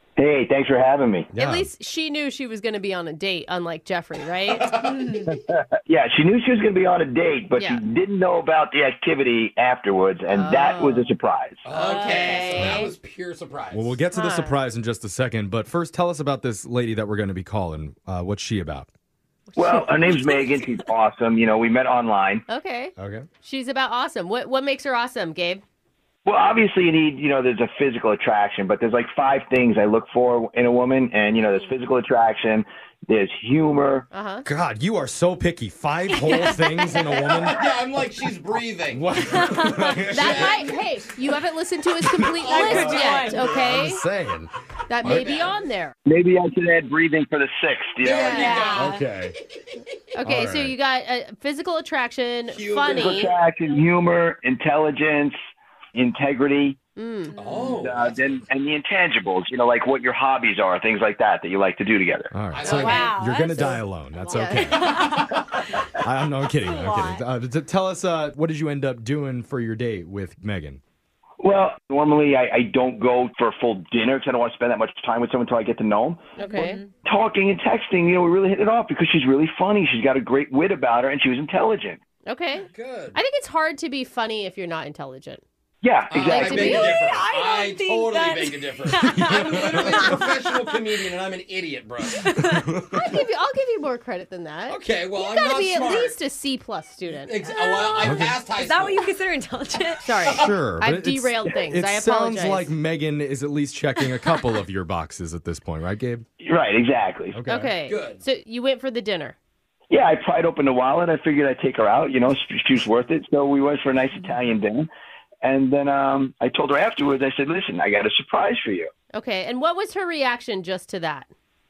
Hey, thanks for having me. At least she knew she was going to be on a date, unlike Jeffrey, right? Uh, yeah, she knew she was going to be on a date, but Yeah. she didn't know about the activity afterwards, and that Oh. was a surprise. Okay, so that was pure surprise. Well, we'll get to the surprise in just a second, but first, tell us about this lady that we're going to be calling. Uh, what's she about? Well, her name's Megan. She's awesome. You know, we met online. okay. Okay. She's about awesome. What what makes her awesome, Gabe? Well, obviously, you need, you know, there's a physical attraction, but there's like five things I look for in a woman, and, you know, there's physical attraction, there's humor. Uh-huh. God, you are so picky. Five whole things in a woman. Yeah, I'm like, she's breathing. That might. Hey, you haven't listened to his complete list yet. Okay, saying. that may be on there. Maybe I should add breathing for the sixth. You know? Yeah. Okay. Okay, so Alright. you got uh, physical attraction, Physical funny. attraction, humor, intelligence, integrity. Mm. Oh. And, uh, then, and the intangibles, you know, like what your hobbies are, things like that that you like to do together. All right. So you're going to die alone. That's okay. I, am no, I'm kidding. I'm kidding. Uh, t- tell us, uh, what did you end up doing for your date with Megan? Well, normally I, I don't go for a full dinner because I don't want to spend that much time with someone until I get to know them. Okay. Talking and texting, you know, we really hit it off because she's really funny. She's got a great wit about her, and she was intelligent. Okay. Good. I think it's hard to be funny if you're not intelligent. Yeah, I Uh. exactly. beg to differ. I, think totally that- beg to differ. I'm literally a professional comedian and I'm an idiot, bro. I'll give you. I'll give you more credit than that. Okay, well, you I'm gotta not be smart. at least a C plus student. Ex- oh, well, I Okay. passed high Is that what you consider intelligent? Sorry. Sure. but I've it's- derailed things. It I sounds apologize. like Megan is at least checking a couple of your boxes at this point, right, Gabe? Right, exactly. Okay. okay. So you went for the dinner. Yeah, I pried open the wallet. I figured I'd take her out. You know, she, she was worth it. So we went for a Mm-hmm. nice Italian dinner. And then um, I told her afterwards, I said, listen, I got a surprise for you. Okay. And what was her reaction just to that?